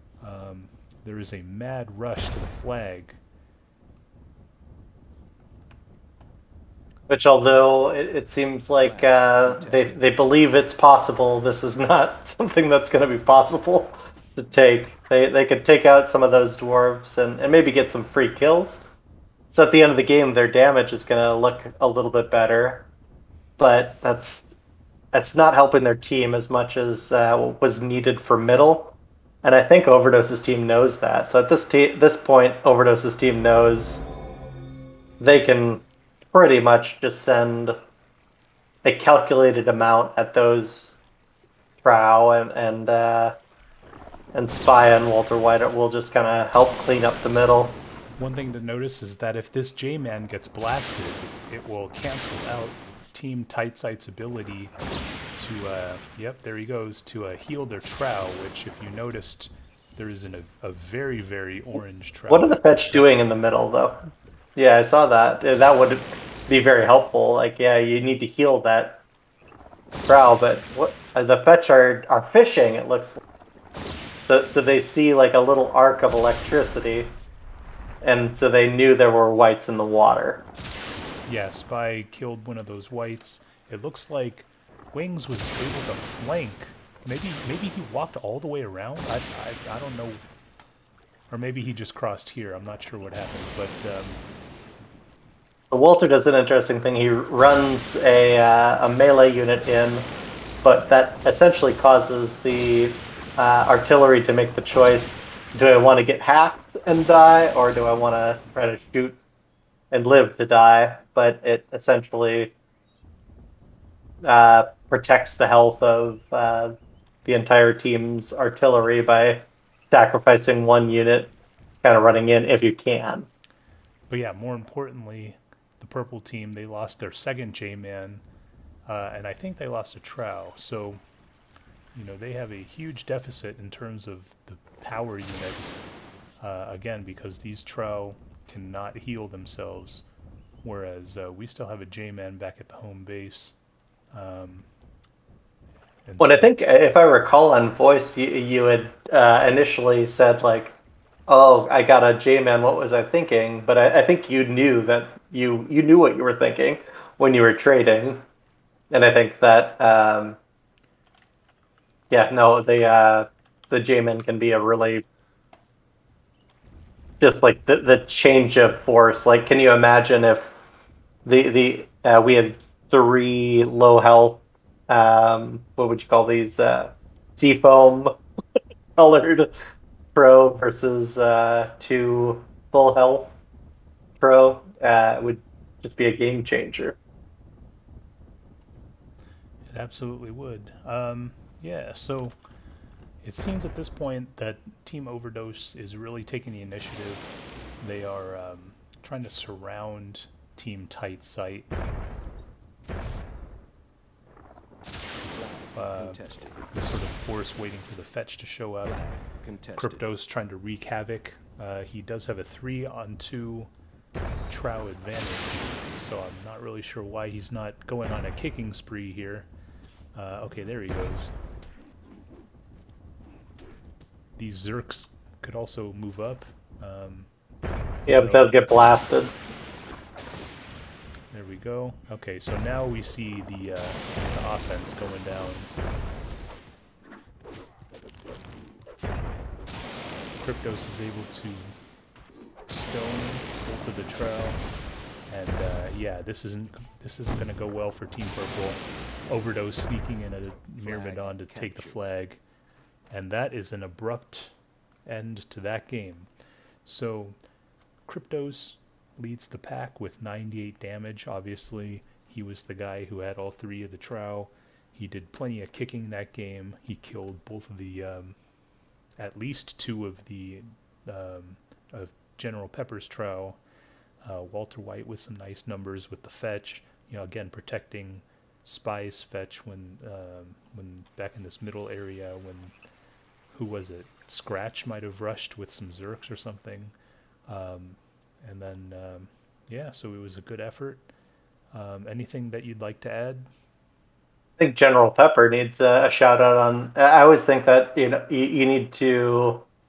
Um, there is a mad rush to the flag. Which, although it, it seems like uh, they they believe it's possible, this is not something that's going to be possible to take. They they could take out some of those dwarves and, and maybe get some free kills. So at the end of the game, their damage is going to look a little bit better, but that's that's not helping their team as much as uh, was needed for middle. And I think Overdose's team knows that. So at this te- this point, Overdose's team knows they can pretty much just send a calculated amount at those Trow and and uh, and Spy and Walter Wight it will just kind of help clean up the middle. One thing to notice is that if this J-Man gets blasted, it will cancel out Team Tight Sight's ability to, uh, yep, there he goes, to uh, heal their Trow, which if you noticed, there is an, a, a very, very orange Trow. What are the fetch doing in the middle though? Yeah, I saw that. That would be very helpful. Like, yeah, you need to heal that Trow, but what uh, the fetch are are fishing. It looks. So, so they see like a little arc of electricity, and so they knew there were wights in the water. Yeah, Spy killed one of those wights. It looks like Wings was able to flank. Maybe maybe he walked all the way around. I, I, I don't know. Or maybe he just crossed here. I'm not sure what happened. But um, Walter does an interesting thing. He runs a uh, a melee unit in, but that essentially causes the uh, artillery to make the choice: do I want to get hacked and die, or do I want to try to shoot and live to die? But it essentially uh, protects the health of uh, the entire team's artillery by sacrificing one unit, kind of running in if you can. but yeah, more importantly, purple team they lost their second J-man, uh, and I think they lost a Trow. So you know they have a huge deficit in terms of the power units. Uh, again, because these Trow cannot heal themselves, whereas uh, we still have a J-man back at the home base. Um, and Well, I think uh, if I recall on voice, you, you had uh, initially said like, "Oh, I got a J-man. What was I thinking?" But I, I think you knew that you you knew what you were thinking when you were trading, and I think that um, yeah, no, the uh, the J-man can be a really just like the the change of force. Like, can you imagine if the the uh, we had three low health um, what would you call these uh, seafoam colored pro versus uh, two full health pro uh, would just be a game changer. It absolutely would. Um, yeah, so it seems at this point that Team Overdose is really taking the initiative. They are um, trying to surround Team Tight Sight. Uh, Contested. the sort of force waiting for the fetch to show up. Contested. Crypto's trying to wreak havoc. Uh, he does have a three on two Trow advantage, so I'm not really sure why he's not going on a kicking spree here. Uh, okay, there he goes. these Zerks could also move up. Um, yeah, but they'll get blasted. There we go. Okay, so now we see the, uh, the offense going down. Kryptos is able to stone both of the Trow. And uh, yeah, this isn't this isn't going to go well for Team Purple. Overdose sneaking in a Myrmidon to take the flag. And that is an abrupt end to that game. So Kryptos leads the pack with 98 damage. Obviously, he was the guy who had all three of the Trow. He did plenty of kicking that game. He killed both of the, um, at least two of the um, of General Pepper's Trow. Uh, Walter Wight with some nice numbers with the fetch. You know, again protecting Spice fetch when um, when back in this middle area when who was it? Scratch might have rushed with some Zerks or something. Um, and then, um, yeah, so it was a good effort. Um, anything that you'd like to add? I think General Pepper needs a, shout out on. I always think that you know you, you need to